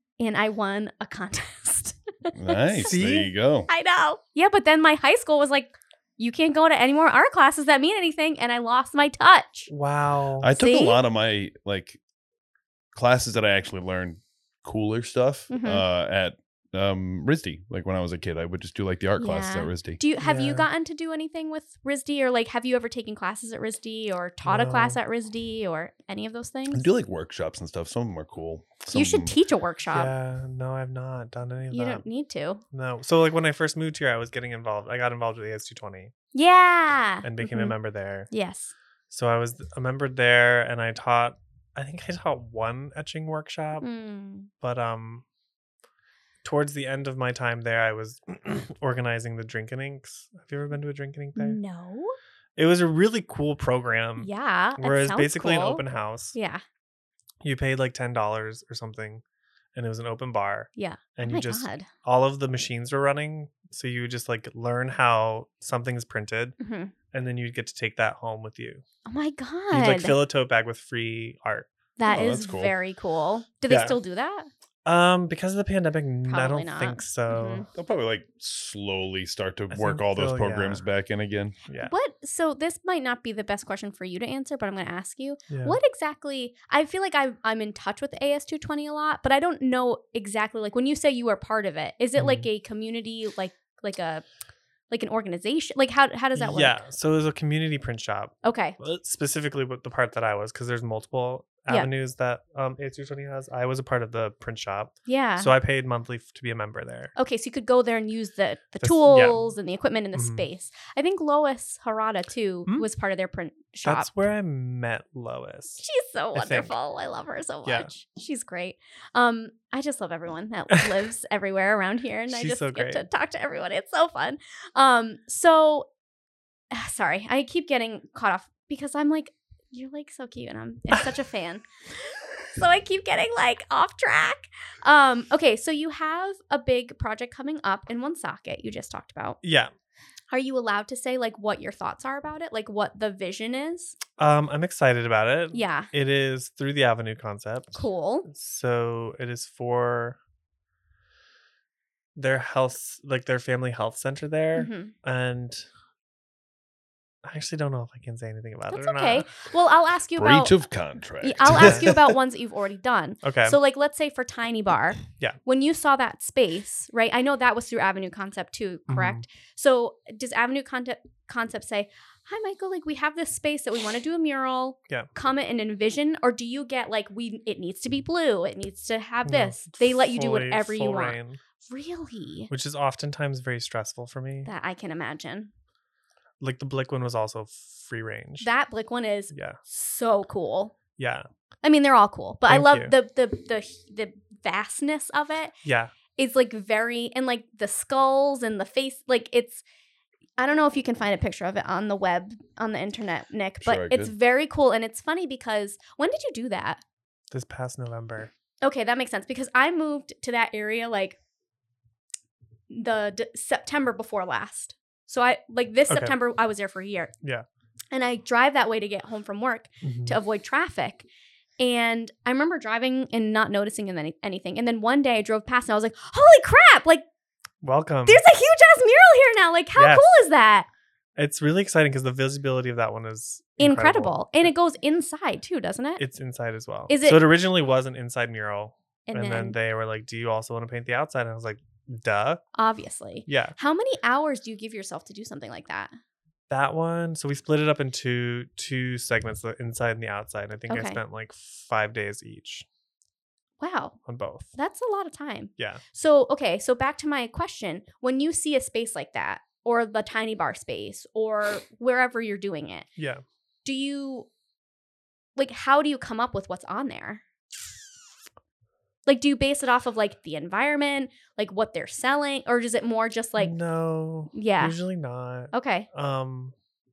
and I won a contest. Nice. There See? you go. I know. Yeah, but then my high school was like, "You can't go to any more art classes that mean anything," and I lost my touch. Wow. I took a See? lot of my like classes that I actually learned cooler stuff Mhm. uh, at um, RISD. Like when I was a kid, I would just do like the art classes at Yeah. RISD. Do you have you Yeah. gotten to do anything with RISD or like have you ever taken classes at RISD or taught a class at RISD or any of those I things? do like workshops and stuff. Some of them are cool. Some you of should them- teach a workshop. Yeah. No, I've not done any of You that. don't need to. No. So like when I first moved here, I was getting involved. I got involved with AS220 Yeah. and became a Mhm. member there. Yes. So I was a member there, and I taught. I think I taught one etching workshop, Mm. but um, towards the end of my time there, I was organizing the drink and inks. Have you ever been to a drink and ink day? No. It was a really cool program. Mm. Yeah. that Whereas sounds Um, basically an cool. open house. Yeah. You paid like ten dollars or something, and it was an open bar. Yeah. And oh you my just God. all of the machines were running, so you would just like learn how something is printed, Mhm. and then you'd get to take that home with you. Oh my You'd God. like fill a tote bag with free art. that Oh, is that's cool. very cool. Do they Yeah. still do that? Um, because of the pandemic, n- I Probably don't not. think so. They'll probably like slowly start to I work think all those so, programs yeah. back in again. Yeah. What? So this might not be the best question for you to answer, but I'm going to ask you. yeah. What exactly? I feel like I'm I'm in touch with AS220 a lot, but I don't know exactly. Like when you say you are part of it, is it Mm-hmm. like a community, like like a like an organization? Like how how does that work? Yeah. So it was a community print shop, Okay. Well, specifically with the part that I was, because there's multiple Yeah. avenues that um A220 has. I was a part of the print shop, Yeah. so I paid monthly f- to be a member there. okay, so you could go there and use the the That's- yeah. tools and the equipment and the Mhm. space. I think Lois Harada too Hmm? was part of their print shop. That's where I met Lois. She's so I think. wonderful. I, love her so Yeah. much. She's great. Um, I just love everyone that lives everywhere around here, and I She's just so get to great. talk to everyone. It's so fun. Um, so ah, sorry, I keep getting caught off because I'm like, you're like so cute, and I'm, I'm such a fan. So I keep getting like off track. Um, okay, so you have a big project coming up in one socket you just talked about. Yeah. Are you allowed to say like what your thoughts are about it, like what the vision is? Um, I'm excited about it. Yeah, It is through the Avenue concept. cool. So it is for their health, like their family health center there. Mhm. And I actually don't know if I can say anything about That's it or okay. Well, I'll ask you Breach about. of contract. Yeah, I'll ask you about ones that you've already done. not. Okay. So, like, let's say for Tiny Bar. Yeah. When you saw that space, right? I know that was through Avenue Concept too, Mm-hmm. correct? So, does Avenue Concept Concept say, "Hi, Michael. Like, we have this space that we want to do a mural. Yeah. Comment and envision, or do you get like we? It needs to be blue. It needs to have No, this. They let you do fully- whatever you full want. reign, Really? which is oftentimes very stressful for me. That I can imagine. like the Blick one was also free range. That Blick one is yeah. so cool. Yeah. I mean, they're all cool, but I Thank love you. the the the the vastness of it. Yeah. It's like very and like the skulls and the face. Like it's, I don't know if you can find a picture of it on the web on the internet, Nick, but Sure, I it's could. very cool and it's funny because when did you do that? This past November. Okay, that makes sense because I moved to that area like the d- September before last. So I like this Okay. September I was there for a year. Yeah. And I drive that way to get home from work Mm-hmm. to avoid traffic. And I remember driving and not noticing in any, anything. And then one day I drove past and I was like, holy crap, like Welcome. there's a huge ass mural here now. Like, how Yes. cool is that? it's really exciting because the visibility of that one is Incredible. And it goes inside too, doesn't it? It's inside as well. Is so it- it originally was an inside mural. and, and, then, then, they were like, "Do you also want to paint the outside?" And I was like, "Duh, obviously. yeah, How many hours do you give yourself to do something like that? that one." So we split it up into two segments: the inside and the outside. And I think Okay. I spent like five days each Wow, on both. that's a lot of time. Yeah. So, okay, so back to my question. When you see a space like that, or the tiny bar space, or wherever you're doing it, Yeah, do you like how do you come up with what's on there like do you base it off of like the environment like what they're selling or is it more just like no, yeah Oh. usually not. okay Um,